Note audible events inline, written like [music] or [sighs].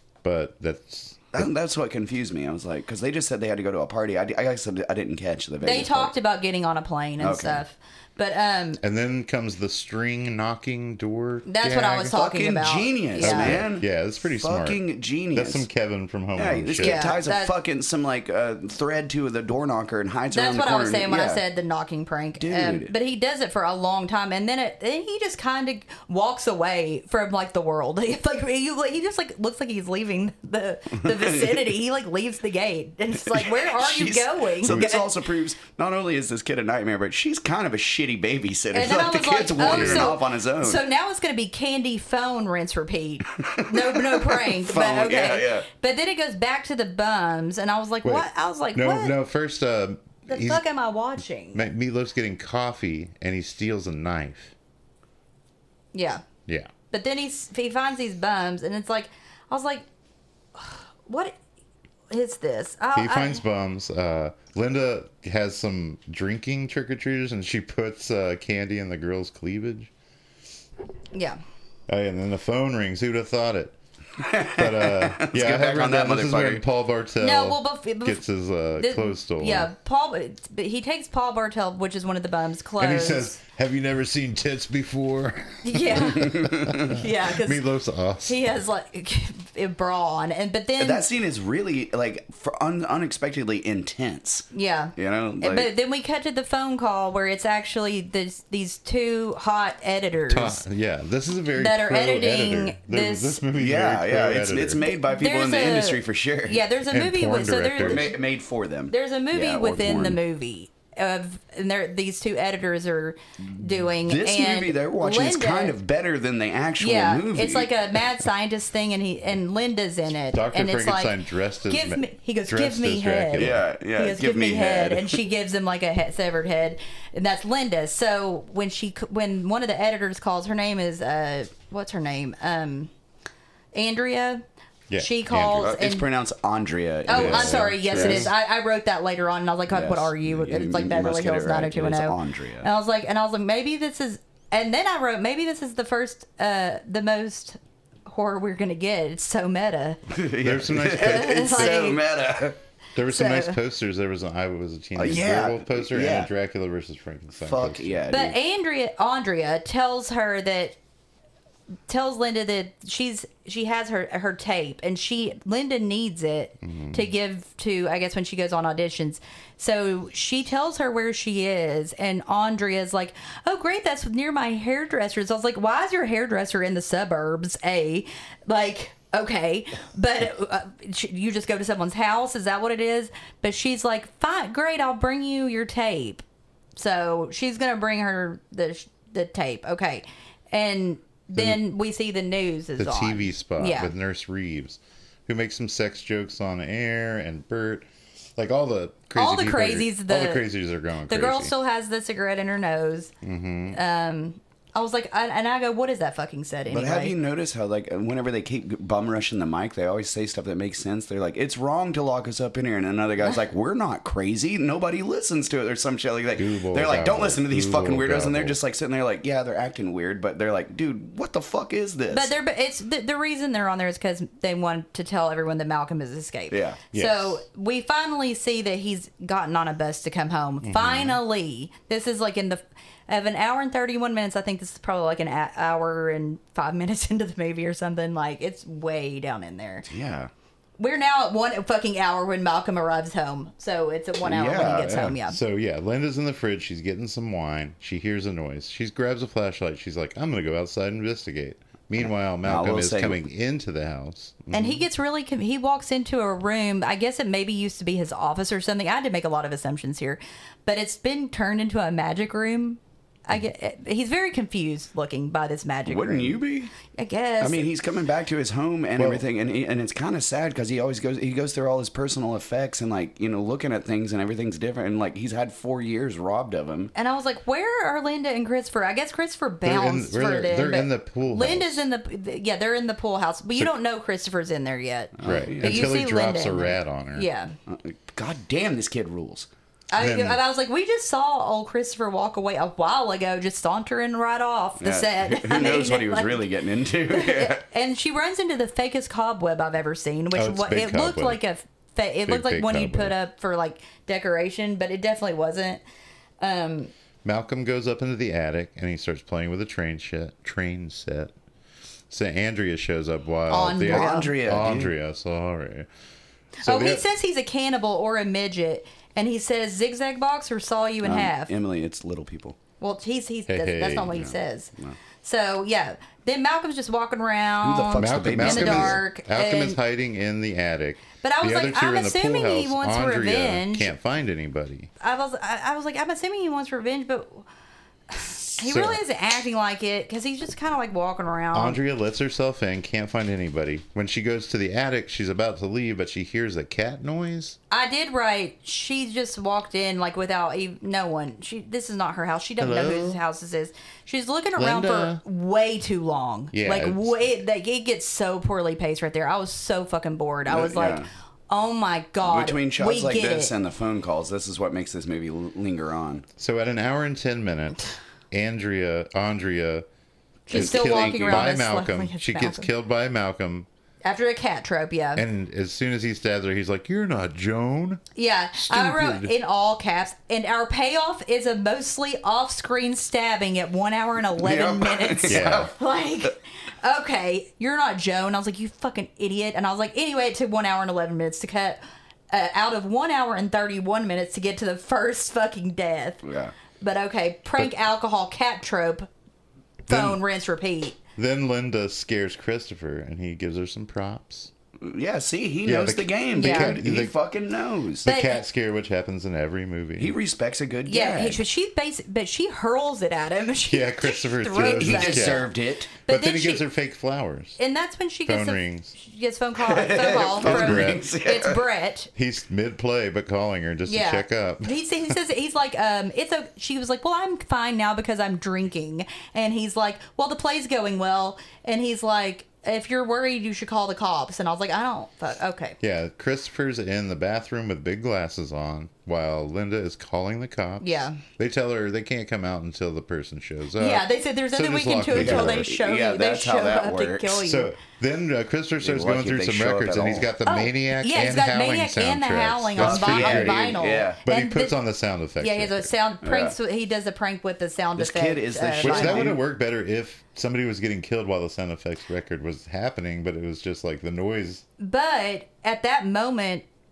But that's That- That's what confused me. I was like, because they just said they had to go to a party. I, I guess I didn't catch the. they Vegas part. talked about getting on a plane and Okay. stuff. But um, and then comes the string knocking door. that's what I gag. was talking Fucking about. genius, yeah. man. Yeah, that's pretty smart. fucking genius. That's some Kevin from Home Hey, Alone this shit. kid Yeah, ties a that- fucking some like uh, thread to the door knocker and hides That's around the what corner. I was saying when I Yeah. said the knocking prank. Um, Dude. but he does it for a long time, and then it, then he just kind of walks away from like the world. [laughs] It's like he, he just like looks like he's leaving the [laughs] the vicinity. he like leaves the gate, and it's like, where are you She's- going? So this also proves not only is this kid a nightmare, but she's kind of a shitty babysitter. and then like I the was kid's like, wandering oh, so, off on his own. So now it's going to be candy phone rinse repeat. No, [laughs] no prank. Phone, but okay. yeah, yeah. But then it goes back to the bums, and I was like, Wait. what? I was like, no, what no. First, uh, the he's, fuck am I watching? Ma- Meatloaf's getting coffee and he steals a knife. Yeah. Yeah, But then he s- he finds these bums, and it's like I was like, [sighs] what is this? Oh, I, he finds bums. Uh, Linda has some drinking trick or treaters, and she puts uh, candy in the girl's cleavage. I, yeah. Oh, yeah, and then the phone rings. Who'd have thought it? [laughs] But uh, yeah, I get back had on on that that. This is motherfucker. where Paul Bartel No, well, bef- bef- gets his uh, Th- clothes stolen. Yeah, Paul. But he takes Paul Bartel, which is one of the bums' clothes. and he says, Have you never seen tits before? [laughs] [laughs] Yeah, yeah, because Meatloaf's us. he has like [laughs] a bra on, and but then That scene is really like for un- unexpectedly intense. yeah, You know, And- like- but then we cut to the phone call where it's actually this, these two hot editors. Uh, yeah, this is a very That are pro editing editor. this- This movie, is Yeah, very yeah, pro it's it's editor. made by people There's in the a- industry for sure. Yeah, there's a And movie porn with so there, directors. Ma- made for them. there's a movie Yeah, or within the porn. movie of and there these two editors are doing This and movie they're watching is Linda- kind of better than the actual yeah, movie. it's like a mad scientist thing, and he and Linda's in it, Dr. and it's Frankenstein like dressed as give ma- me. He goes, dressed give me as head. Dracula. yeah, yeah. he goes, give, me head. and she gives him like a he- severed head, and that's Linda. So when she c- when one of the editors calls, her name is uh, what's her name? Um, Andrea. Yeah, she Andrea. calls. Uh, and, it's pronounced Andrea. in Oh, this. I'm sorry. Yes, it Yes. is. I, I wrote that later on, and I was like, God, "What Yes. are you?" You- you It's like must Beverly get it Hills right. 90210. It is Andrea. And I was like, and I was like, maybe this is. And then I wrote, maybe this is the first, uh, the most horror we're gonna get. It's so meta. [laughs] There's some nice. po- It's Like- so meta. there were some nice So- posters. There was an I was a teenage Uh, yeah, werewolf poster and yeah. a Dracula versus Frankenstein. Fuck poster. yeah. But dude. Andrea, Andrea tells her that tells Linda that she's she has her her tape and she Linda needs it to give to I guess when she goes on auditions. So she tells her where she is and Andrea's like, "Oh great, that's near my hairdresser's." I was like, "Why is your hairdresser in the suburbs?" A like Okay, but uh, sh- you just go to someone's house? Is that what it is? But she's like, fine, great, I'll bring you your tape. So she's gonna bring her the the tape, okay, and then we see the news is the on. TV spot Yeah, with Nurse Reeves, who makes some sex jokes on air, and Bert, like all the crazy All the people are- crazies, all the the- crazies are the going. crazy. girl still has the cigarette in her nose. Mm-hmm. Um, I was like, I, and I go, what is that fucking said anyway? But have you noticed how, like, whenever they keep bum rushing the mic, they always say stuff that makes sense? They're like, it's wrong to lock us up in here. And another guy's like, we're not crazy. Nobody listens to it or some shit like that. Google they're like, don't gobble, listen to these Google fucking weirdos. And they're gobble. just like sitting there, like, yeah, they're acting weird. But they're like, dude, what the fuck is this? but they're but it's the, the reason they're on there is because they want to tell everyone that Malcolm has escaped. Yeah. So Yes. we finally see that he's gotten on a bus to come home. Finally, this is like in the of an hour and thirty one minutes. I think this is probably like an a- hour and five [laughs] minutes into the movie or something. Like it's way down in there. yeah. We're now at one fucking hour when Malcolm arrives home. So it's at one hour when Yeah, he gets home. Yeah. So yeah, Linda's in the fridge. She's getting some wine. She hears a noise. She grabs a flashlight. She's like, "I'm gonna go outside and investigate." Meanwhile, Malcolm will is say- coming into the house. And he gets really, com- he walks into a room. I guess it maybe used to be his office or something. I had to make a lot of assumptions here, but it's been turned into a magic room. Mm-hmm. I get, eh, he's very confused looking by this magic Wouldn't room. you be? I guess. I mean, he's coming back to his home and everything, and he, and it's kind of sad because he always goes he goes through all his personal effects and like you know looking at things and everything's different, and like he's had four years robbed of him. and I was like, where are Linda and Christopher? I guess Christopher in- bounced they're- for it in. they're but in the pool Linda's house. in the, yeah, they're in the pool house, but you don't know Christopher's in there yet. Right. But you Until he see drops Linda a in there. rat on her. Yeah. Uh, God damn, this kid rules. I, Then- and I was like, we just saw old Christopher walk away a while ago, just sauntering right off the Yeah. set. [laughs] Who I knows mean, what he was like- really getting into? Yeah. And she runs into the fakest cobweb I've ever seen, which Oh, it's wa- big it looked cobweb. like a fa- it Big, looked like big one you'd cobweb. put up for like decoration, but it definitely wasn't. Um, Malcolm goes up into the attic and he starts playing with a train set. Train set. So Andrea shows up while Andrea. the Andrea, dude. Andrea, sorry. So oh, he they're- says he's a cannibal or a midget, and he says zigzag box or saw you [laughs] in half. Um, Emily, it's little people. well, he's he's that's, that's not what he Um, hey, says. So yeah, then Malcolm's just walking around. fuck's the Malcolm, baby? Malcolm, In the is, dark, Malcolm and- is hiding in the attic. But I was the like, other two I'm are in the pool assuming he house. wants Andrea revenge. Can't find anybody. I was I, I was like I'm assuming he wants revenge, but [sighs] he So- really isn't acting like it because he's just kind of like walking around. Andrea lets herself in, can't find anybody. When she goes to the attic, she's about to leave, but she hears a cat noise. I did write. She just walked in like without even, no one. She this is not her house. She doesn't know Hello? whose house this is. She's looking around Linda? for way too long. Yeah, like it's- way like it gets so poorly paced right there. I was so fucking bored. I Yeah, was like, yeah. oh my god. Between shots we like get this it. and the phone calls, this is what makes this movie l- linger on. So at an hour and [sighs] ten minutes, Andrea Andrea she's still killed walking around by as Malcolm. slowly as She gets Malcolm. killed by Malcolm. After the cat trope, yeah. And as soon as he stabs her, he's like, "You're not Joan." yeah. I wrote Stupid. in all caps. And our payoff is a mostly off screen stabbing at one hour and [laughs] 11 Yep. minutes. Yeah. [laughs] Like, okay, you're not Joan. I was like, you fucking idiot. And I was like, anyway, it took one hour and 11 minutes to cut uh, out of one hour and 31 minutes to get to the first fucking death. Yeah. But okay, prank alcohol cat trope, phone, rinse, repeat. Then Linda scares Christopher, and he gives her some props. Yeah, see, he Yeah, knows the- the, game, the dude. cat- he the- fucking knows. The But- cat scare, which happens in every movie. he respects a good Yeah, gag. he- she basi- but she hurls it at him. [laughs] She yeah, Christopher throws throws. He his that. cat. deserved it. But, But, then, he she, gives her fake flowers. and that's when she gets Phone a- rings. She gets phone call, phone [laughs] call from Brett. [laughs] it's Brett. He's mid play, but calling her just Yeah, to check up. He, sa- he says he's like, um, it's a. She was like, well, I'm fine now because I'm drinking, and he's like, well, the play's going well, and he's like, if you're worried, you should call the cops, and I was like, I don't. Fuck, okay. Yeah, Christopher's in the bathroom with big glasses on while Linda is calling the cops. Yeah. They tell her they can't come out until the person shows up. Yeah, they said there's uh, so nothing we just can lock do the until they door. show Yeah, you. They that's show how that up to works. kill you. So then uh, Christopher starts lucky going if through they some show up records, at and he's all. got the Oh, Maniac yeah, he's and got Howling Maniac and the soundtracks. Howling That's on, vi- pretty on good. vinyl. Yeah. But And he puts the- on the sound effects. Yeah, he has with a it. sound pranks. He does a prank with the sound uh, This effects. kid is the shit. Which vinyl. that Right. would have worked better if somebody was getting killed while the sound effects record was happening, but it was just like the noise. But at that moment,